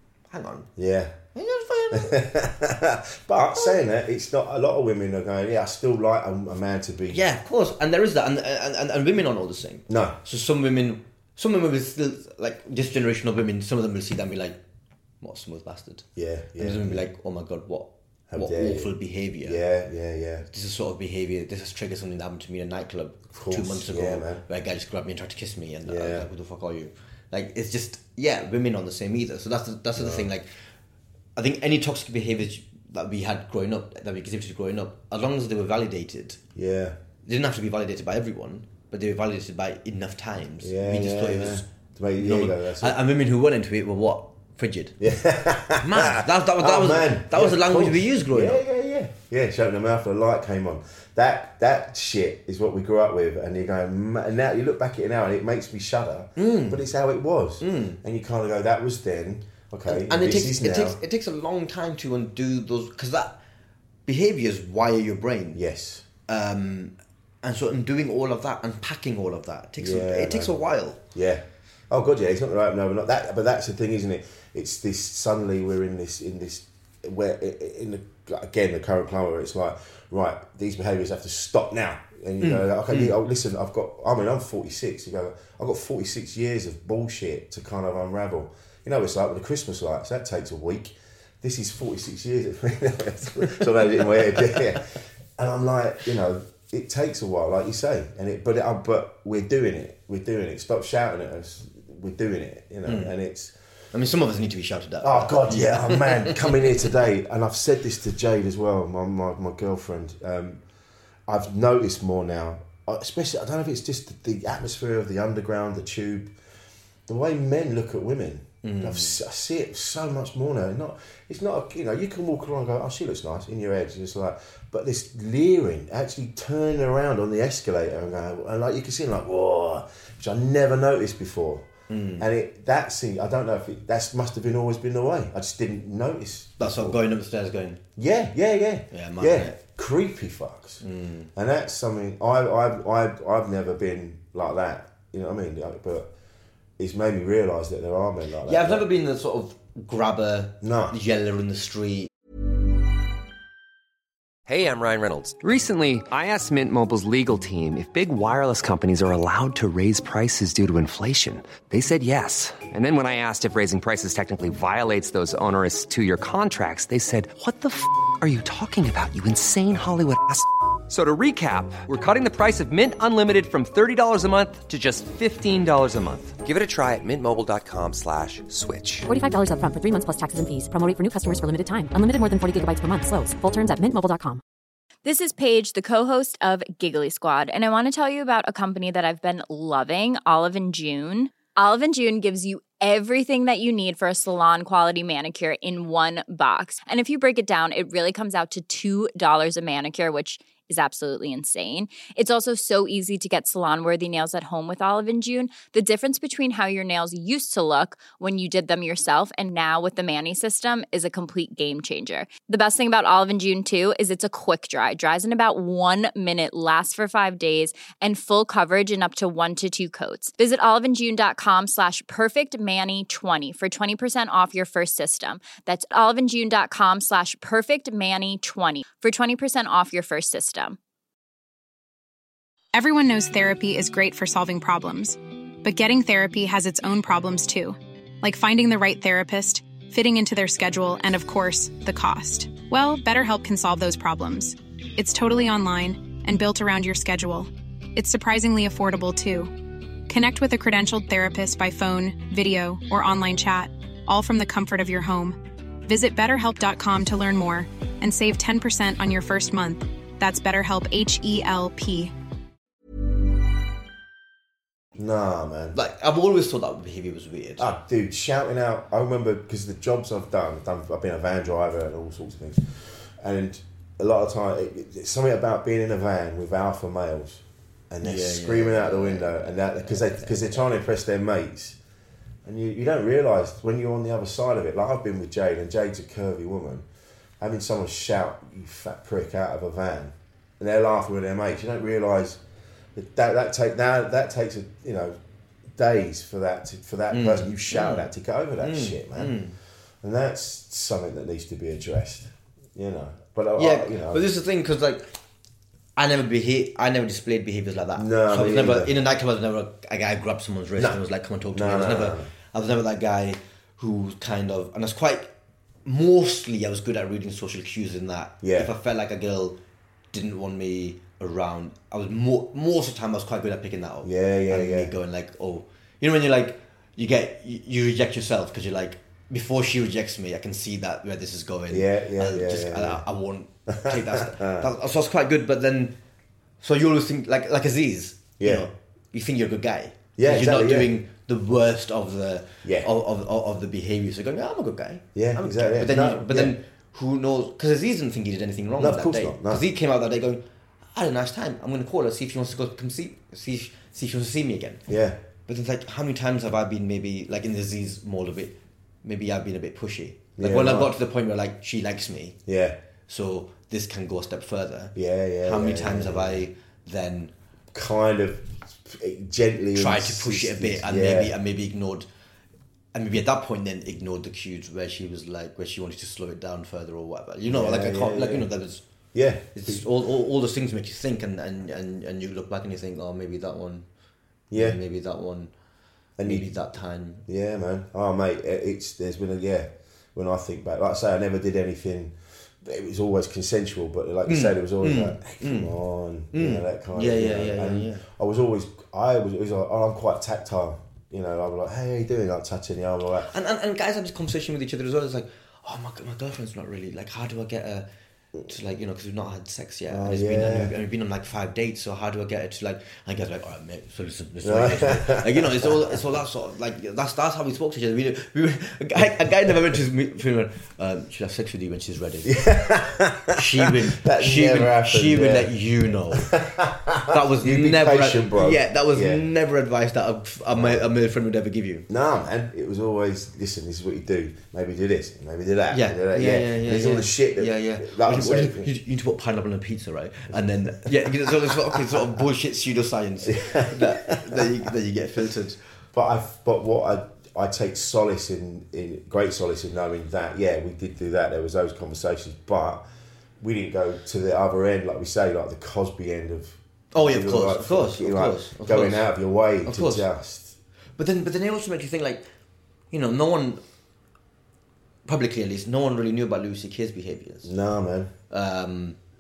hang on. Yeah. Hang on, fucking- But saying that, it's not. A lot of women are going. Yeah, I still like a, a man to be. yeah, of course. And there is that. And, and, and, and women aren't all the same. No. So some women, some women will still, like this generation of women, some of them will see that and be like, what a smooth bastard. Yeah, yeah. And some will be like, oh my God, what, How what dare you." awful behaviour. Yeah, yeah, yeah. This is sort of behaviour, this has triggered something that happened to me in a nightclub course, two months ago yeah, man. where a guy just grabbed me and tried to kiss me and I Yeah. was like, who the fuck are you? Like, it's just, yeah, women aren't the same either. So that's the, that's the thing, like, I think any toxic behaviours that we had growing up, that we exhibited growing up, as long as they were validated, Yeah, they didn't have to be validated by everyone, but they were validated by enough times. yeah, we just yeah, thought it yeah. was To make your normal. ego, that's and, it. and women who weren't into it were what frigid. Yeah, man, that, that was that Oh, was man. that was Yeah, the language of we course. used growing yeah, up. Yeah, yeah, yeah, yeah, shouting her mouth, and the light came on. That that shit is what we grew up with, and you're going, "Ma-" and now you look back at it now, and it makes me shudder. Mm. But it's how it was, and you kind of go, that was then. Okay, and it this takes is it now. takes it takes a long time to undo those because that behaviors wire your brain. yes, Um, and so undoing all of that, unpacking all of that takes Yeah, a, it takes a man. while. Yeah. Oh god, yeah. It's not the right. No, we're not that. But that's the thing, isn't it? It's this. Suddenly, we're in this. In this. Where i- i- in the again the current climate, where it's like right, these behaviours have to stop now. And you go, okay, yeah, oh, listen, I've got. I mean, I'm 46. You go, I've got 46 years of bullshit to kind of unravel. You know, it's like with the Christmas lights. That takes a week. This is 46 years. of- so I had it in my head. Yeah. And I'm like, you know, it takes a while, like you say, and it, but it, uh, but we're doing it. We're doing it. Stop shouting at us. We're doing it. You know, and it's I mean, some of us need to be shouted at. Hmm. oh god, yeah, oh, man, coming here today, and I've said this to Jade as well, my my, my girlfriend. Um, I've noticed more now, uh, especially I don't know if it's just the, the atmosphere of the underground, the tube, the way men look at women. I've, s- I see it so much more now. Not it's not a, you know you can walk along and go oh she looks nice in your head it's like but this leering actually turning around on the escalator and going and like you can see them like whoa which I never noticed before and it that scene I don't know if it that's must have been always been the way I just didn't notice That's what going upstairs going. yeah, yeah, yeah, Yeah, man, yeah. Creepy fucks, Mm. and that's something I, I, I, I've never been like that. You know what I mean? Like, but it's made me realise that there are men like that. Yeah, I've never been the sort of grabber, No. yeller in the street. Hey, I'm Ryan Reynolds. Recently, I asked Mint Mobile's legal team if big wireless companies are allowed to raise prices due to inflation. They said yes. And then when I asked if raising prices technically violates those onerous two year contracts, they said, What the f are you talking about, you insane Hollywood ass? f- So to recap, we're cutting the price of Mint Unlimited from $30 a month to just $15 a month. Give it a try at mintmobile.com slash switch. $45 upfront for three months plus taxes and fees. Promo rate for new customers for limited time. Unlimited more than 40 gigabytes per month. Slows. Full terms at mintmobile.com. This is Paige, the co-host of Giggly Squad, and I want to tell you about a company that I've been loving, Olive and June. Olive and June gives you everything that you need for a salon quality manicure in one box. And if you break it down, it really comes out to $2 a manicure, which is absolutely insane. It's also so easy to get salon-worthy nails at home with Olive and June. The difference between how your nails used to look when you did them yourself and now with the Manny system is a complete game changer. The best thing about Olive and June too is it's a quick dry. It dries in about 1 minute, lasts for 5 days and full coverage in up to 1 to 2 coats. Visit oliveandjune.com/perfectmanny20 for 20% off your first system. That's oliveandjune.com/perfectmanny20 for 20% off your first system. Everyone knows therapy is great for solving problems, but getting therapy has its own problems too, like finding the right therapist, fitting into their schedule, and of course, the cost. Well, BetterHelp can solve those problems. It's totally online and built around your schedule. It's surprisingly affordable too. Connect with a credentialed therapist by phone, video, or online chat, all from the comfort of your home. Visit betterhelp.com to learn more and save 10% on your first month. That's BetterHelp H E L P. nah, man. Like I've always thought that behaviour was weird. Ah, dude, shouting out. I remember because the jobs I've done, I've done, I've been a van driver and all sorts of things, and a lot of time, it, it- it's something about being in a van with alpha males, and they're Yeah, yeah, screaming out the window, and that because they because they're trying to impress their mates, and you, you don't realise when you're on the other side of it. Like I've been with Jade, and Jade's a curvy woman, having someone shout "you fat prick" out of a van, and they're laughing with their mates. You don't realise that that, that take now that takes a you know days for that to, for Mm. that person you shout at to get over that shit, man. And that's something that needs to be addressed, you know. But I, yeah, I, you know, but this is the thing because like I never behave, I never displayed behaviours like that. No, so I was me never either. in a nightclub. I was never a guy who grabbed someone's wrist and was like, "Come and talk to No, me." I was no, never, no, no. I was never that guy who kind of, and I was quite. Mostly, I was good at reading social cues in that. Yeah. If I felt like a girl didn't want me around, I was more most of the time I was quite good at picking that up. Yeah, yeah, and me yeah. Going like, oh, you know when you're like, you get you, you reject yourself because you're like, before she rejects me, I can see that where this is going. Yeah, yeah, I'll yeah, just- yeah, I'll- yeah. I won't take that. stuff. that so it's quite good, but then, so you always think like like Aziz, Yeah. you know, you think you're a good guy. Yeah, Because you're not exactly, yeah. doing the worst of the Yeah. of, of, of, of the behaviors. You're going, "Yeah, I'm a good guy. Yeah, I'm a good exactly, guy." yeah. But then, No, you, but yeah. then who knows? Because Aziz didn't think he did anything wrong No, of that course day. not, no. Aziz came out that day going, "I had a nice time. I'm going to call her see if she wants to go come see see if- see if she wants to see me again." Yeah. But it's like, how many times have I been maybe like in the Aziz mold of it? Maybe I've been a bit pushy. Like Yeah, when I right. got to the point where like she likes me, Yeah. so this can go a step further. Yeah, yeah, How many yeah, times yeah, have I then Kind of gently tried to push it a bit and Yeah. maybe um, and maybe ignored and maybe at that point then ignored the cues where she was like where she wanted to slow it down further or whatever. You know, like I yeah, can't like you yeah. know that was yeah. it's all, all all those things make you think and, and, and, and you look back and you think, Oh maybe that one Yeah. maybe that one And you- maybe that time. Yeah, man. Oh, mate, it- it's there's been a yeah. When I think back, like I say, I never did anything. It was always consensual, but like you Hmm. said, it was always like, hey, come on, you know that kind Yeah, of. yeah, you know, yeah, yeah, and yeah. I was always, I was, always like, oh, I'm quite tactile. You know, I'm like, hey, how you doing? I'm touching the arm, all that. And, and and guys have this conversation with each other as well. It's like, oh my my girlfriend's not really like. How do I get her to like you know because we've not had sex yet and it's been and Ah, yeah. we've, and we've been on like five dates. So how do I get her to like? And guys are like, all right, mate. So listen, listen, listen. like you know, it's all it's all that sort of like that's that's how we spoke to each other. We, we a guy a guy never went to his me- friend, um, she'll have sex with you when she's ready. she would That she never would happened, she would yeah. let you know. That was be never patient, bro. yeah that was Yeah. never advice that a, a, male, a male friend would ever give you. No, man, it was always, listen, this is what you do. Maybe do this, maybe do that. Yeah, maybe do that. yeah, yeah, yeah. There's yeah. all the shit that, yeah, yeah. Like What I'm do you, what saying, do you, you, you need to put pineapple on a pizza, right? And then yeah, you know, so it's sort of, okay, sort of bullshit pseudoscience that that you, that you get filtered. But I, but what I, I take solace in, in great solace in knowing that yeah, we did do that. There was those conversations, but we didn't go to the other end, like we say, like the Cosby end of. Oh, yeah, of you know, course, of course, you of know, course, of going course. out of your way Of to course. just But then, but then it also makes you think like, you know, no one publicly at least, no one really knew about Louis C.K.'s behaviors, no man. um,